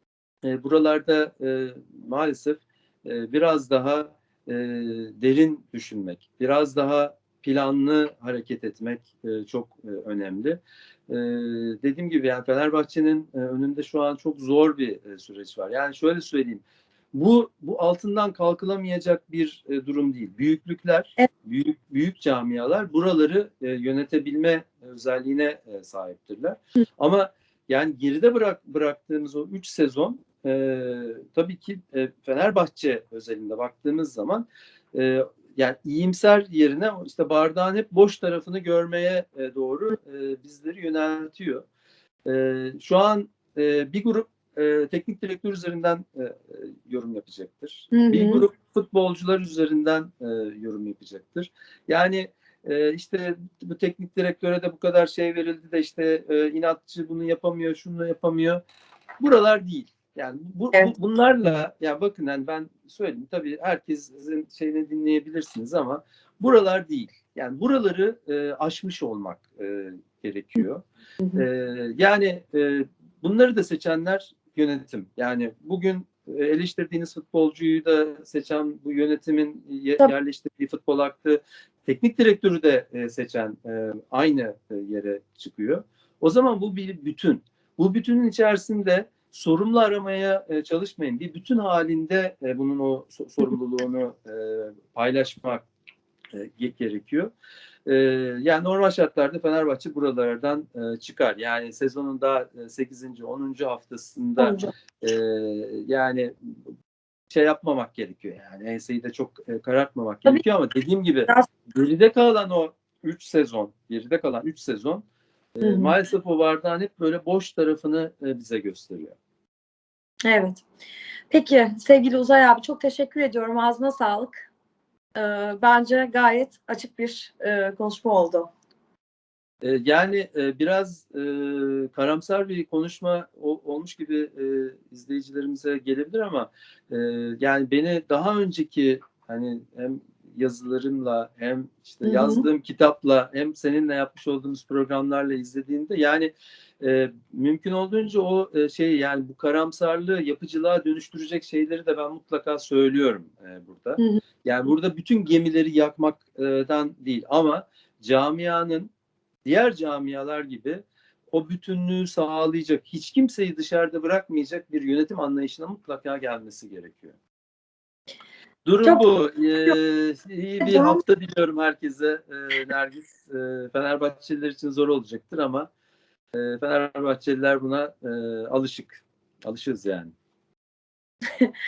e, buralarda e, maalesef e, biraz daha e, derin düşünmek, biraz daha planlı hareket etmek e, çok e, önemli. E, dediğim gibi yani Fenerbahçe'nin e, önünde şu an çok zor bir e, süreç var. Yani şöyle söyleyeyim. Bu bu altından kalkılamayacak bir e, durum değil. Büyüklükler, Evet. büyük büyük camialar buraları e, yönetebilme özelliğine e, sahiptirler. Ama yani geride bırak bıraktığımız o 3 sezon e, tabii ki e, Fenerbahçe özelinde baktığımız zaman e, yani iyimser yerine işte bardağın hep boş tarafını görmeye e, doğru e, bizleri yöneltiyor. E, şu an e, bir grup e, teknik direktör üzerinden e, yorum yapacaktır. Hı hı. Bir grup futbolcular üzerinden e, yorum yapacaktır. Yani e, işte bu teknik direktöre de bu kadar şey verildi de işte e, inatçı bunu yapamıyor, şunu yapamıyor. Buralar değil. Yani bu, Evet. bu- bunlarla ya bakın yani ben söyleyeyim tabii herkesin şeyini dinleyebilirsiniz ama buralar değil. Yani buraları e, aşmış olmak e, gerekiyor. Ee, yani e, bunları da seçenler yönetim. Yani bugün e, eleştirdiğiniz futbolcuyu da seçen bu yönetimin Tabii. yerleştirdiği futbol aktı teknik direktörü de e, seçen e, aynı e, yere çıkıyor. O zaman bu bir bütün. Bu bütünün içerisinde sorumlu aramaya e, çalışmayın. Bir bütün halinde e, bunun o so- sorumluluğunu e, paylaşmak e, ge- gerekiyor. E, yani normal şartlarda Fenerbahçe buralardan e, çıkar. Yani sezonun daha e, 8. 10. haftasında Olacak. e, yani şey yapmamak gerekiyor yani enseyi de çok e, karartmamak Tabii. gerekiyor ama dediğim gibi geride kalan o 3 sezon geride kalan 3 sezon e, maalesef o bardağın hep böyle boş tarafını e, bize gösteriyor. Evet. Peki sevgili Uzay abi çok teşekkür ediyorum. Ağzına sağlık. Ee, bence gayet açık bir e, konuşma oldu. E, yani e, biraz e, karamsar bir konuşma o- olmuş gibi e, izleyicilerimize gelebilir ama e, yani beni daha önceki hani hem yazılarımla hem işte Hı hı. yazdığım kitapla hem seninle yapmış olduğumuz programlarla izlediğinde yani e, mümkün olduğunca o e, şey yani bu karamsarlığı yapıcılığa dönüştürecek şeyleri de ben mutlaka söylüyorum e, burada. Hı hı. Yani burada bütün gemileri yakmaktan değil ama camianın diğer camialar gibi o bütünlüğü sağlayacak, hiç kimseyi dışarıda bırakmayacak bir yönetim anlayışına mutlaka gelmesi gerekiyor. Durum Çok- bu. Ee, iyi bir hafta diliyorum herkese e, Nergis. E, Fenerbahçeliler için zor olacaktır ama e, Fenerbahçeliler buna e, alışık. Alışız yani.